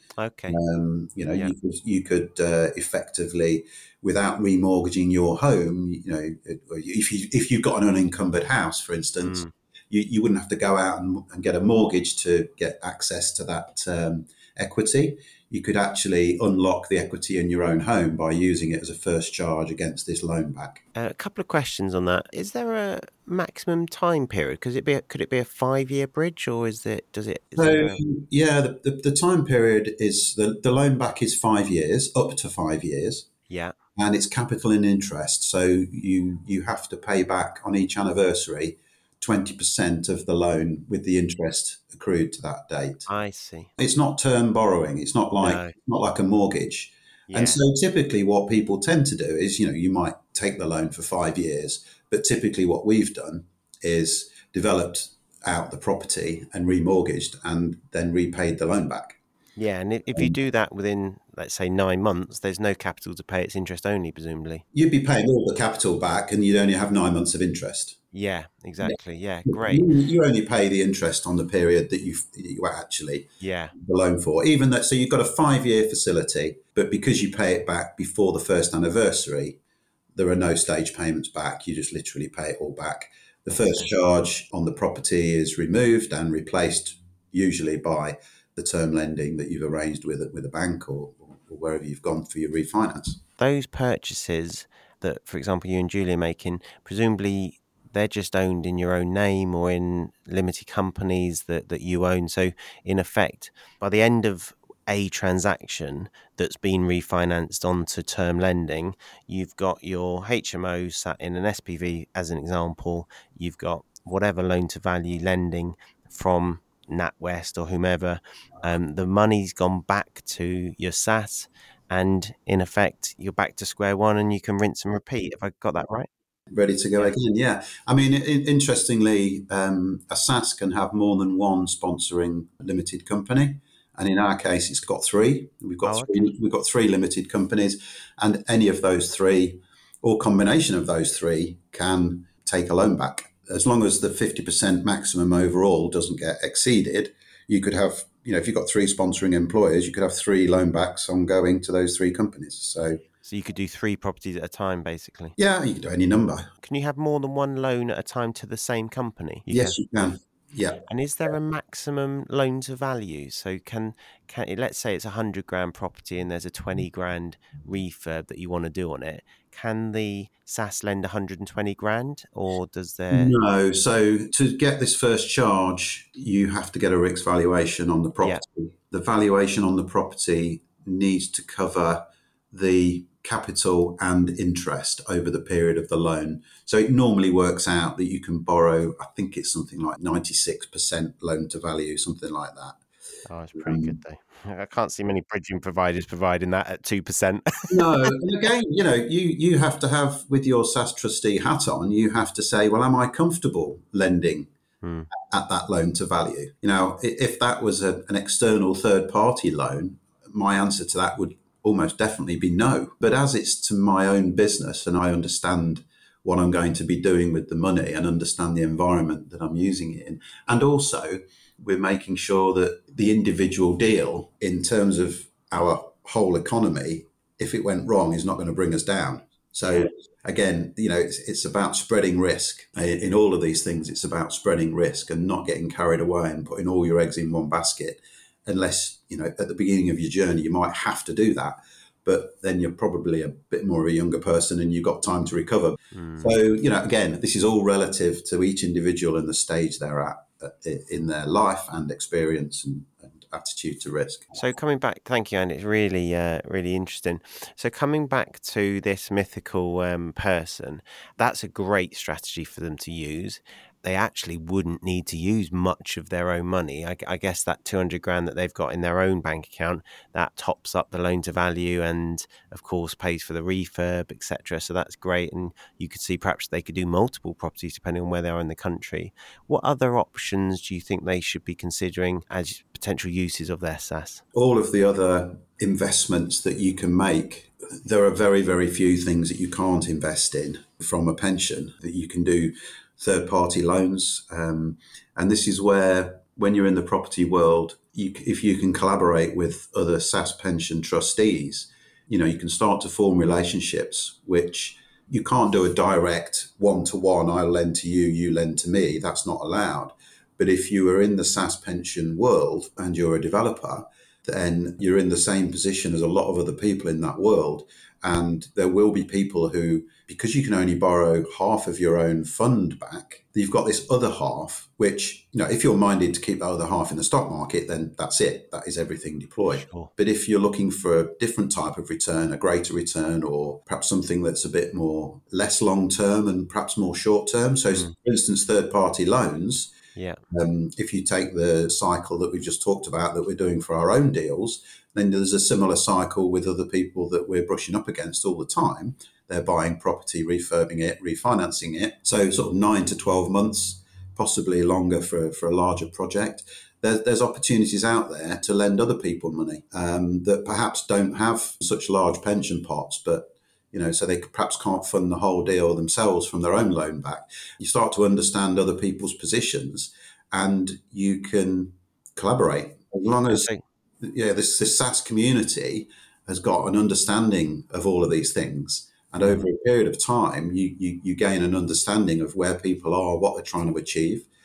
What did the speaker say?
Okay. Um, you know, Yeah. you could, you could uh, effectively, without remortgaging your home, you know, if you if you've got an unencumbered house, for instance, Mm. you, you wouldn't have to go out and, and get a mortgage to get access to that um, equity. You could actually unlock the equity in your own home by using it as a first charge against this loan back. Uh, a couple of questions on that. Is there a maximum time period? Could it be a, could it be a five year bridge, or is it does it? so a... yeah, the, the, the time period is the the loan back is five years, up to five years. Yeah and it's capital and interest. So you you have to pay back on each anniversary twenty percent of the loan with the interest accrued to that date. I see. It's not term borrowing. It's not like no. not like a mortgage. Yeah. And so typically what people tend to do is, you know, you might take the loan for five years, but typically what we've done is developed out the property and remortgaged and then repaid the loan back. Yeah, and if you do that within, let's say, nine months, there's no capital to pay. It's interest only, presumably. You'd be paying all the capital back, and you'd only have nine months of interest. Yeah, exactly. Yeah, great. You, you, only pay the interest on the period that you you actually yeah the loan for. Even that, so you've got a five year facility, but because you pay it back before the first anniversary, there are no stage payments back. You just literally pay it all back. The first charge on the property is removed and replaced, usually by the term lending that you've arranged with with a bank or, or wherever you've gone for your refinance. Those purchases that, for example, you and Julie are making, presumably they're just owned in your own name or in limited companies that, that you own. So, in effect, by the end of a transaction that's been refinanced onto term lending, you've got your HMO sat in an SPV as an example, you've got whatever loan to value lending from NatWest or whomever, um, the money's gone back to your SSAS, and in effect, you're back to square one, and you can rinse and repeat. Have I got that right? Ready to go again? Yeah. I mean, interestingly, um, a SSAS can have more than one sponsoring limited company, and in our case, it's got three. We've got oh, three. Okay. We've got three limited companies, and any of those three, or combination of those three, can take a loan back as long as the 50% maximum overall doesn't get exceeded, you could have, you know, if you've got three sponsoring employers, you could have three loan backs ongoing to those three companies. So, so you could do three properties at a time, basically. Yeah, you could do any number. Can you have more than one loan at a time to the same company? You yes, can. you can. Yeah. And is there a maximum loan to value? So can can let's say it's a hundred grand property and there's a twenty grand refurb that you want to do on it. Can the SSAS lend 120 grand, or does there? No. So to get this first charge, you have to get a RICS valuation on the property. Yeah. The valuation on the property needs to cover the capital and interest over the period of the loan. So it normally works out that you can borrow, I think it's something like 96% loan to value, something like that. Oh, it's pretty um, good though. I can't see many bridging providers providing that at two percent. no, and again, you know, you you have to have with your SSAS trustee hat on, you have to say, well, am I comfortable lending hmm. at that loan to value? You know, if that was a, an external third party loan, my answer to that would almost definitely be no. But as it's to my own business and I understand what I'm going to be doing with the money and understand the environment that I'm using it in. And also, we're making sure that the individual deal, in terms of our whole economy, if it went wrong, is not going to bring us down. So, again, you know, it's, it's about spreading risk. In all of these things, it's about spreading risk and not getting carried away and putting all your eggs in one basket unless you know at the beginning of your journey you might have to do that but then you're probably a bit more of a younger person and you've got time to recover. Mm. so you know again this is all relative to each individual and the stage they're at uh, in their life and experience and, and attitude to risk. So coming back thank you and it's really uh, really interesting. So coming back to this mythical um, person that's a great strategy for them to use they actually wouldn't need to use much of their own money. I, I, guess that 200 grand that they've got in their own bank account that tops up the loan to value and, of course, pays for the refurb, etc. So that's great. And you could see perhaps they could do multiple properties depending on where they are in the country. What other options do you think they should be considering as potential uses of their SSAS? All of the other investments that you can make. There are very, very few things that you can't invest in from a pension that you can do third party loans. Um, and this is where, when you're in the property world, you, if you can collaborate with other SSAS pension trustees, you know, you can start to form relationships which you can't do a direct one to one, I'll lend to you, you lend to me. That's not allowed. But if you are in the SSAS pension world and you're a developer, then you're in the same position as a lot of other people in that world. And there will be people who, because you can only borrow half of your own fund back, you've got this other half, which, you know, if you're minded to keep that other half in the stock market, then that's it. That is everything deployed. Sure. But if you're looking for a different type of return, a greater return, or perhaps something that's a bit more less long term and perhaps more short term. So, mm. for instance, third party loans. Yeah. Um, if you take the cycle that we just talked about that we're doing for our own deals, then there's a similar cycle with other people that we're brushing up against all the time. They're buying property, refurbing it, refinancing it. So, sort of nine to 12 months, possibly longer for, for a larger project. There's, there's opportunities out there to lend other people money um, that perhaps don't have such large pension pots, but you know, so they perhaps can't fund the whole deal themselves from their own loan back. You start to understand other people's positions, and you can collaborate as long as yeah, this, this SSAS community has got an understanding of all of these things. And over a period of time, you, you, you gain an understanding of where people are, what they're trying to achieve,